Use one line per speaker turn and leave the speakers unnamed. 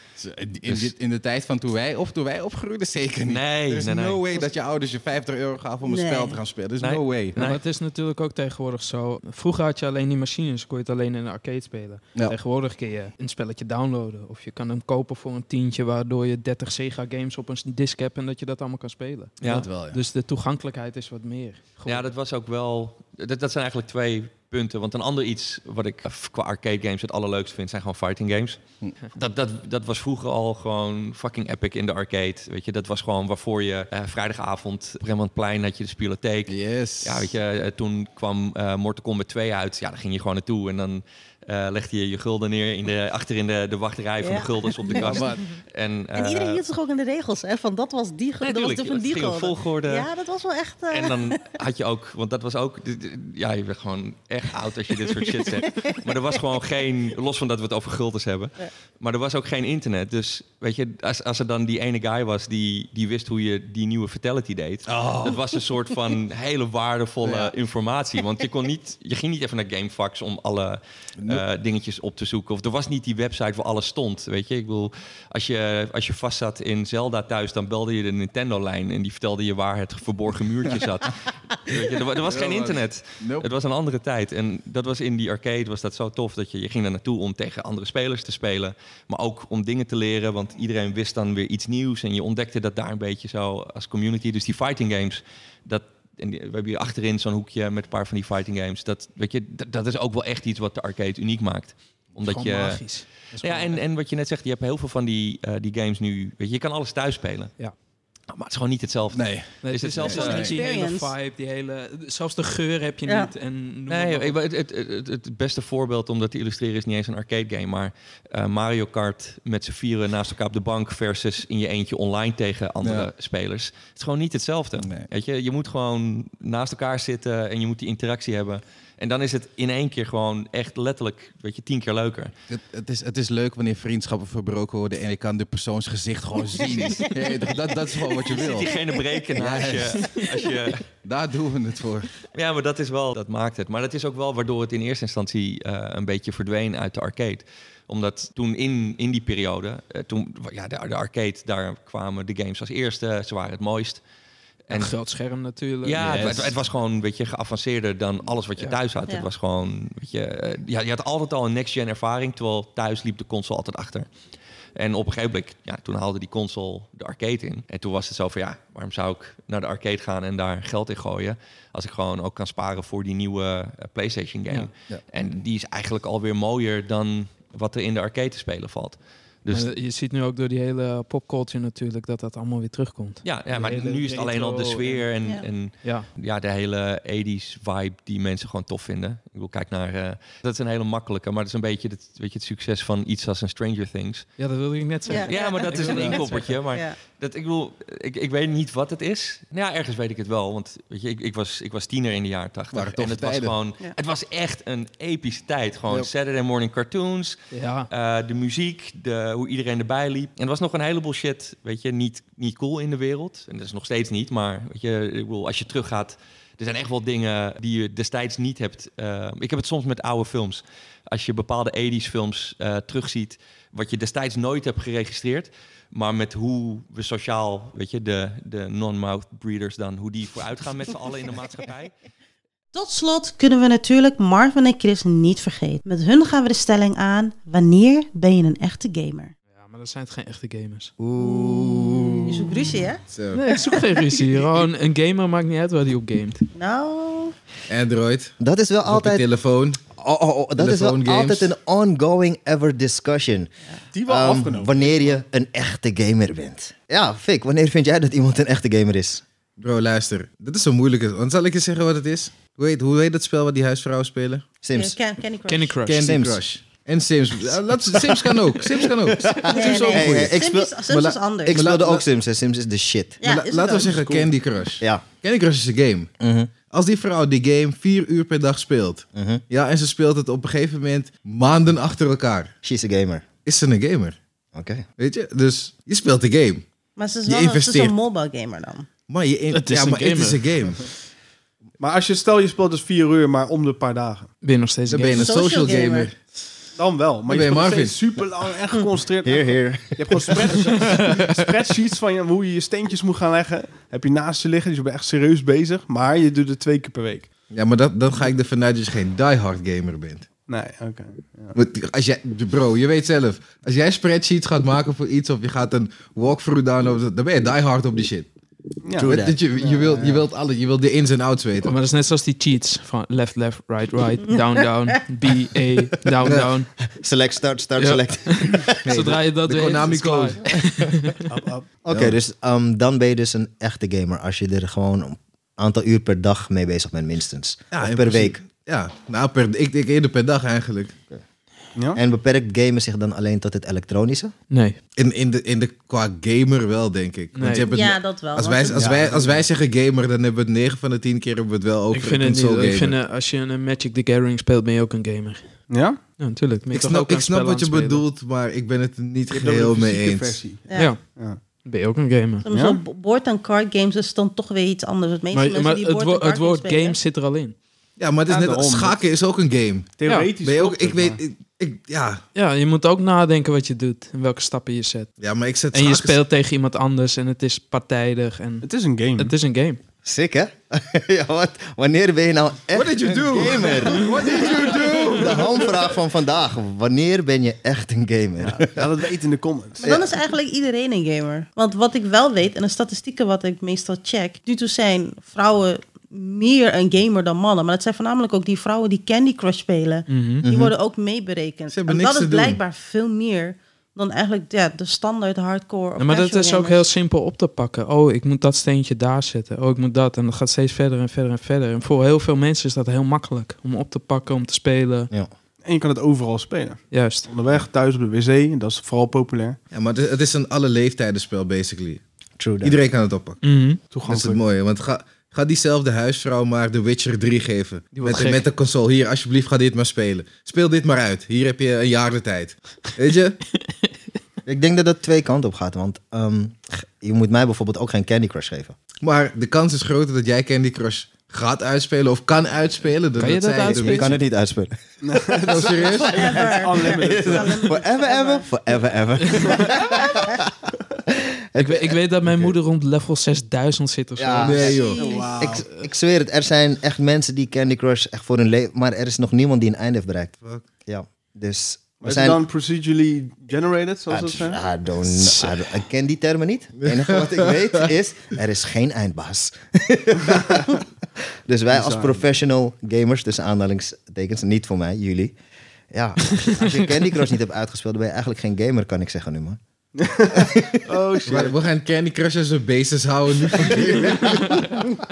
eh, In,
Dus-
dit- in de tijd van toen wij, of toen wij opgroeiden, zeker niet.
Nee,
er is
nee, nee.
no way dat je ouders je 50 euro gaven om een
Nee.
spel te gaan spelen. Er is
Nee.
no way.
Ja,
Nee.
maar het is natuurlijk ook tegenwoordig zo. Vroeger had je alleen die machines, kon je het alleen in de arcade spelen.
Ja.
Tegenwoordig kun je een spelletje downloaden. Of je kan hem kopen voor een tientje, waardoor je 30 Sega games op een disc hebt en dat je dat allemaal kan spelen.
Ja.
Dat wel, ja.
Dus de toegankelijkheid is wat meer. Gewoon-
Ja, dat was ook wel. Dat, dat zijn eigenlijk twee punten. Want een ander iets wat ik eh, qua arcade games het allerleukst vind, zijn gewoon fighting games.
Hm.
Dat, dat, dat was vroeger al gewoon fucking epic in de arcade. Weet je, dat was gewoon waarvoor je eh, vrijdagavond op Rembrandtplein had je de spielotheek.
Yes.
Ja, weet je, eh, toen kwam eh Mortal Kombat 2 uit. Ja, daar ging je gewoon naartoe. En dan eh, legde je je gulden neer in de, achter in de, de wachtrij van
Ja.
de guldens op de
Ja,
kast.
maar-
En
en, eh,
iedereen hield zich ook in de regels, hè? Van dat was die,
nee,
dat was
tuurlijk,
de van
het
die
ging om
gulden.
volgorde.
Ja, dat was wel echt... eh,
En dan had je ook, want dat was ook, d- d- ja, je bent gewoon echt oud als je dit soort shit zegt. Maar er was gewoon geen, los van dat we het over guldens hebben,
Ja.
maar er was ook geen internet. Dus weet je, als, als er dan die ene guy was die, die wist hoe je die nieuwe fatality deed, dat was een soort van hele waardevolle
Ja.
informatie. Want je kon niet, je ging niet even naar Gamefax om alle eh, dingetjes op te zoeken. Of er was niet die website waar alles stond, weet je. Ik bedoel, als je, als je vast zat in Zelda thuis, dan belde je de Nintendo-lijn en die vertelde je waar het verborgen muurtje zat. Weet je, er, wa- er was
Ja,
geen
maar-
internet.
Nope.
Het was een andere tijd. En dat was in die arcade was dat zo tof. Dat je, je ging daar naartoe om tegen andere spelers te spelen. Maar ook om dingen te leren. Want iedereen wist dan weer iets nieuws. En je ontdekte dat daar een beetje zo als community. Dus die fighting games. Dat, en die- we hebben hier achterin zo'n hoekje met een paar van die fighting games. Dat, weet je, dat, dat is ook wel echt iets wat de arcade uniek maakt. Omdat
gewoon
je.
magisch.
Ja, en, en wat je net zegt, je hebt heel veel van die, eh, die games nu. Weet je, je kan alles thuis spelen.
Ja.
Maar het is gewoon niet hetzelfde.
Nee.
Nee,
Is
het
het
is zelfs
zelfs
een
die hele
experience?
vibe, die hele, zelfs de geur heb je
Ja.
niet. En noem maar
Nee,
op.
ik- het, het, het, het beste voorbeeld om dat te illustreren is niet eens een arcade game, maar eh, Mario Kart met z'n vieren naast elkaar op de bank versus in je eentje online tegen andere
Ja.
spelers. Het is gewoon niet hetzelfde.
Nee.
Weet je, je moet gewoon naast elkaar zitten en je moet die interactie hebben. En dan is het in één keer gewoon echt letterlijk, weet je, tien keer leuker.
Het, het, is, het is leuk wanneer vriendschappen verbroken worden en je kan de persoons gezicht gewoon zien. Ja, dat, dat, dat is gewoon wat je
Zit
wil.
diegene breken naast je, als je
Daar doen we het voor.
Ja, maar dat is wel, dat maakt het. Maar dat is ook wel waardoor het in eerste instantie eh, een beetje verdween uit de arcade. Omdat toen in, in die periode, eh, toen, ja, de, de arcade, daar kwamen de games als eerste. Ze waren het mooist.
Een groot scherm natuurlijk.
Ja,
Yes.
het, het- het was gewoon weet je, geavanceerder dan alles wat je
Ja.
thuis had.
Ja.
Het was gewoon, weet je, eh, ja, je had altijd al een next-gen ervaring, terwijl thuis liep de console altijd achter. En op een gegeven moment, ja, toen haalde die console de arcade in. En toen was het zo van, ja, waarom zou ik naar de arcade gaan en daar geld in gooien? Als ik gewoon ook kan sparen voor die nieuwe eh, PlayStation game.
Ja.
Ja.
En die is eigenlijk alweer mooier dan wat er in de arcade te spelen valt. Dus
Dus je ziet nu ook door die hele popculture natuurlijk dat dat allemaal weer terugkomt.
ja, ja, maar
de hele
nu is het alleen al de
retro
sfeer en...
Ja.
en
Ja,
ja, de hele 80s vibe die mensen gewoon tof vinden. Ik bedoel, kijk naar... eh, dat is een hele makkelijke, maar dat is een beetje het, weet je, het succes van iets als een Stranger Things.
ja dat wilde ik net
Ja.
zeggen.
Ja, maar dat is een inkoppertje. Maar
ja.
dat, ik bedoel, ik, ik weet niet wat het is. Nou ja, ergens weet ik het wel, want weet je, ik, ik, was, ik was tiener in de jaren
Waren
80. En
toffe
het was
tijden.
gewoon...
Ja.
Het was echt een epische tijd. Gewoon
Yep.
Saturday morning cartoons,
Ja.
eh, de muziek, de, hoe iedereen erbij liep. En er was nog een heleboel shit, weet je, niet, niet cool in de wereld. En dat is nog steeds niet, maar weet je, ik bedoel, als je teruggaat... Er zijn echt wel dingen die je destijds niet hebt. Eh, ik heb het soms met oude films. Als je bepaalde 80s films eh, terugziet, wat je destijds nooit hebt geregistreerd. Maar met hoe we sociaal, weet je, de, de non-mouth breeders dan, hoe die vooruit gaan met z'n allen in de maatschappij.
Tot slot kunnen we natuurlijk Marvin en Chris niet vergeten. Met hun gaan we de stelling aan, wanneer ben je een echte gamer?
Ja, maar dat zijn het geen echte gamers.
Oeh.
Je zoekt ruzie, hè?
Zo.
Nee, ik zoek geen ruzie. Gewoon een gamer maakt niet uit waar hij op gamet.
Nou,
Android,
Dat is wel
op je
altijd,
telefoon.
oh, oh, oh, dat is wel
telefoongames.
altijd een ongoing ever discussion.
Die wel
Ehm,
afgenomen.
wanneer je een echte gamer bent. Ja, Fik, wanneer vind jij dat iemand een echte gamer is?
Bro, luister. Dit is zo moeilijk. Want zal ik je zeggen wat het is? Hoe heet, hoe heet dat spel wat die huisvrouwen spelen?
Sims.
Ken- Candy Crush.
Candy Crush.
Candy
Sims.
Crush. En Sims. Ja, laat- Sims kan ook. Sims kan ook. Sims is ook
nee.
goed.
Hey, hey, ik
Sims
speel-
is- Sims
maar
is
la-
anders.
Ik speelde
laat-
ook Sims en Sims is de shit.
Ja,
La-
is het
laten we
ook.
zeggen Candy Crush.
Ja.
Candy Crush is een game.
Mhm.
Als die vrouw die game vier uur per dag speelt.
Mhm.
Ja, en ze speelt het op een gegeven moment maanden achter elkaar.
She's a gamer.
Is ze een gamer?
Oké.
Weet je? Dus je speelt de game.
Maar ze is
Je
wel een- ze is
investeert.
een mobile gamer dan.
Maar, je in-
Het is
ja,
een
maar het is
gamer.
een game.
Maar als je stel je speelt dus vier uur, maar om de paar dagen.
Ben je nog steeds
Dan ben je een
gamer?
Social
social, gamer.
gamer.
Dan wel. Maar
Dan ben je
je
Marvin.
super lang en geconcentreerd.
Hier, hier.
Je hebt gewoon spreadsheets, spreadsheets van je, hoe je je steentjes moet gaan leggen. Heb je naast je liggen, dus je bent echt serieus bezig. Maar je doet het twee keer per week.
Ja, maar dat, dan ga ik ervan uit dat je geen diehard gamer bent.
Nee, oké. Ja.
Want Als jij, bro, je weet zelf. Als jij spreadsheets gaat maken voor iets of je gaat een walkthrough downloaden, dan ben je diehard op die shit.
Ja.
True
Want dat je, je, wilt, je wilt alle, je wilt de ins en outs weten.
Oh, Maar dat is net zoals die cheats van left, left, right, right, down, down, B, A, down, down.
Select, start, start,
Ja.
select.
Zodra je dat
de
weet,
Konami
is het klaar.
code.
Up, up.
Oké,
Ja.
dus ehm, dan ben je dus een echte gamer als je er gewoon een aantal uur per dag mee bezig bent, minstens.
Ja,
Of
in
per
principe.
week.
Ja, nou, per, ik denk eerder per dag eigenlijk.
Ja?
En beperkt gamen zich dan alleen tot het elektronische?
Nee.
In, in, de, in de, qua gamer wel, denk ik. Want
Nee.
je hebt het-
Ja, dat wel.
als,
want
wij, als,
het-
wij, als wij zeggen gamer, dan hebben we het 9 van de 10 keer hebben we het wel over
Ik vind
een
het niet.
console
Ik
gamer.
vind, eh, als je een Magic the Gathering speelt, ben je ook een gamer.
ja?
Ja, natuurlijk. Ben je
ik
toch ook
snap, ik
een
snap
spel
wat
aan het
je
spelen?
bedoelt, maar ik ben het er niet
Je hebt
geheel
ook een
mee
fysieke
eens.
versie.
Ja.
Ja.
Ja.
ben je ook een gamer.
Soms
Ja?
wel bo- board- en card games is dan toch weer iets anders. Want meeste
Maar,
mensen
maar
die
het,
board-
wo-
en
het
card
woord
spelen-
game zit er al in.
Ja, maar het is
Ja,
net
daarom.
schaken is ook een game.
Theoretisch
Ben je ook,
klopt
ik
het, maar-
weet, ik, ik- ja.
Ja, je moet ook nadenken wat je doet en welke stappen je zet.
ja, maar ik zet
en je
schaken-
speelt tegen iemand anders en het is partijdig en
Het is een game.
het is een game.
Sick, hè? ja, wat? Wanneer ben je nou echt
What did you
een
do?
gamer?
What did you do?
De hamvraag van vandaag. Wanneer ben je echt een gamer?
Ja, dat weet in de comments.
Maar dan is eigenlijk iedereen een gamer. Want wat ik wel weet, en de statistieken wat ik meestal check, nu toe zijn vrouwen meer een gamer dan mannen. Maar dat zijn voornamelijk ook die vrouwen die Candy Crush spelen. Die worden ook meeberekend.
Ze hebben
en
niks
dat is
te doen.
blijkbaar veel meer dan eigenlijk ja, de standaard hardcore. of
Ja, maar dat
casual
is ook heel
gamers.
simpel op te pakken. Oh, ik moet dat steentje daar zetten. Oh, ik moet dat. En dat gaat steeds verder en verder en verder. En voor heel veel mensen is dat heel makkelijk om op te pakken, om te spelen.
Ja.
En je kan het overal spelen.
Juist.
Onderweg, thuis, op de wc. Dat is vooral populair.
Ja, maar het is- het is een alle leeftijden spel, basically.
True that.
Iedereen kan het oppakken.
Mhm.
Dat is het
Toegankelijk.
mooie, want ga, ga diezelfde huisvrouw maar The Witcher 3 geven.
Die wordt
Met,
gek.
met de console. Hier, alsjeblieft, ga dit maar spelen. Speel dit maar uit. Hier heb je een jaar de tijd. Weet je?
Ik denk dat dat twee kanten op gaat. Want ehm, je moet mij bijvoorbeeld ook geen Candy Crush geven.
Maar de kans is groter dat jij Candy Crush gaat uitspelen of kan uitspelen. Dan
Kan je dat
zij de
uitspelen?
Witcher-
Ik kan het niet
Oh,
uitspelen.
serieus?
Ever.
Unlimited.
Forever, ever. Forever, ever.
Ik, weet, ik weet dat mijn moeder rond level 6000 zit of zo.
Ja.
Nee, joh.
Ik, ik zweer het, er zijn echt mensen die Candy Crush echt voor hun leven... Maar er is nog niemand die een einde heeft bereikt.
Fuck.
Ja, dus...
Maar
We
is het
zijn...
dan procedurally generated, zoals dat
I,
zeggen?
I don't, I don't- ik ken die termen niet. Het enige wat ik weet is, er is geen eindbaas. dus wij als professional gamers, tussen aanhalingstekens, niet voor mij, jullie. Ja, als je Candy Crush niet hebt uitgespeeld, dan ben je eigenlijk geen gamer, kan ik zeggen nu, man.
Oh shit.
Maar We gaan Candy Crush als een basis houden. nu van